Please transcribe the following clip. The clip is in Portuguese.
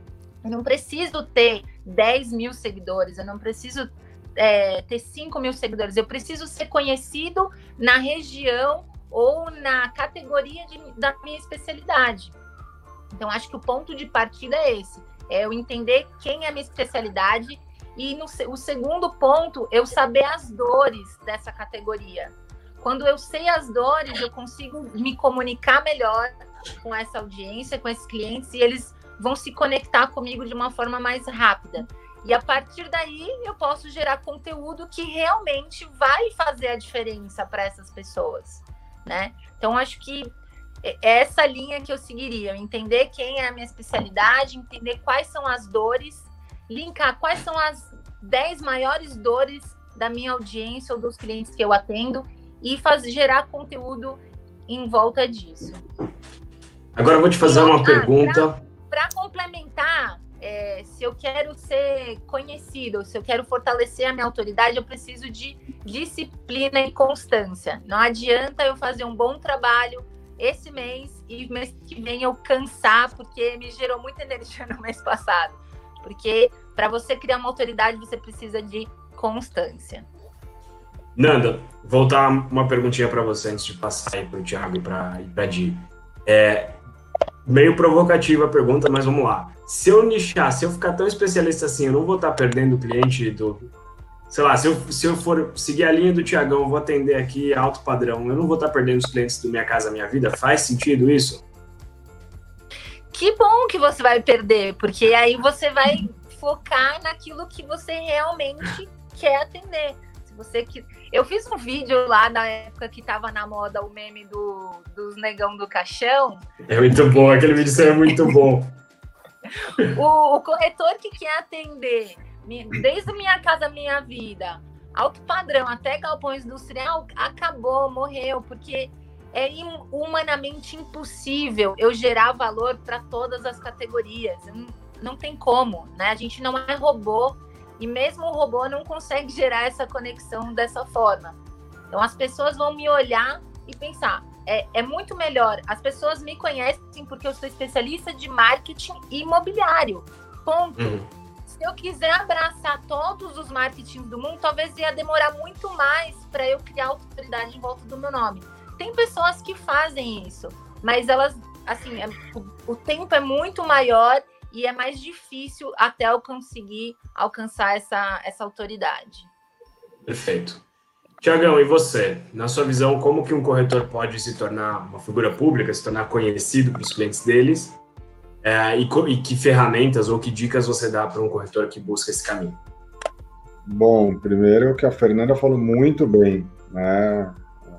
Eu não preciso ter 10 mil seguidores, eu não preciso é, ter 5 mil seguidores, eu preciso ser conhecido na região ou na categoria de, da minha especialidade. Então, acho que o ponto de partida é esse: é eu entender quem é a minha especialidade e no, o segundo ponto, eu saber as dores dessa categoria. Quando eu sei as dores, eu consigo me comunicar melhor com essa audiência, com esses clientes, e eles vão se conectar comigo de uma forma mais rápida. E a partir daí eu posso gerar conteúdo que realmente vai fazer a diferença para essas pessoas, né? Então acho que é essa linha que eu seguiria, entender quem é a minha especialidade, entender quais são as dores, linkar quais são as 10 maiores dores da minha audiência ou dos clientes que eu atendo e fazer gerar conteúdo em volta disso. Agora eu vou te fazer uma pergunta. Para complementar, é, se eu quero ser conhecido, se eu quero fortalecer a minha autoridade, eu preciso de disciplina e constância. Não adianta eu fazer um bom trabalho esse mês e mês que vem eu cansar, porque me gerou muita energia no mês passado. Porque para você criar uma autoridade, você precisa de constância. Nanda, voltar uma perguntinha para você antes de passar aí para o Thiago e para a Di. É, meio provocativa a pergunta, mas vamos lá. Se eu nichar, se eu ficar tão especialista assim, eu não vou estar tá perdendo o cliente do. Sei lá, se eu, se eu for seguir a linha do Tiagão, vou atender aqui alto padrão, eu não vou estar tá perdendo os clientes do Minha Casa Minha Vida? Faz sentido isso? Que bom que você vai perder, porque aí você vai focar naquilo que você realmente quer atender. Você que eu fiz um vídeo lá na época que tava na moda o meme do, dos negão do caixão. É muito bom, aquele vídeo é muito bom. o, o corretor que quer atender, desde minha casa, minha vida, alto padrão até galpão industrial, acabou, morreu, porque é humanamente impossível eu gerar valor para todas as categorias. Não, não tem como, né? A gente não é robô e mesmo o robô não consegue gerar essa conexão dessa forma. Então as pessoas vão me olhar e pensar, é, é muito melhor. As pessoas me conhecem porque eu sou especialista de marketing imobiliário. Ponto. Uhum. Se eu quiser abraçar todos os marketings do mundo, talvez ia demorar muito mais para eu criar autoridade em volta do meu nome. Tem pessoas que fazem isso, mas elas, assim, é, o, o tempo é muito maior e é mais difícil até eu conseguir alcançar essa, essa autoridade. Perfeito. Tiagão, e você? Na sua visão, como que um corretor pode se tornar uma figura pública, se tornar conhecido para os clientes deles? É, e, e, que ferramentas ou que dicas você dá para um corretor que busca esse caminho? Bom, primeiro que a Fernanda falou muito bem, né?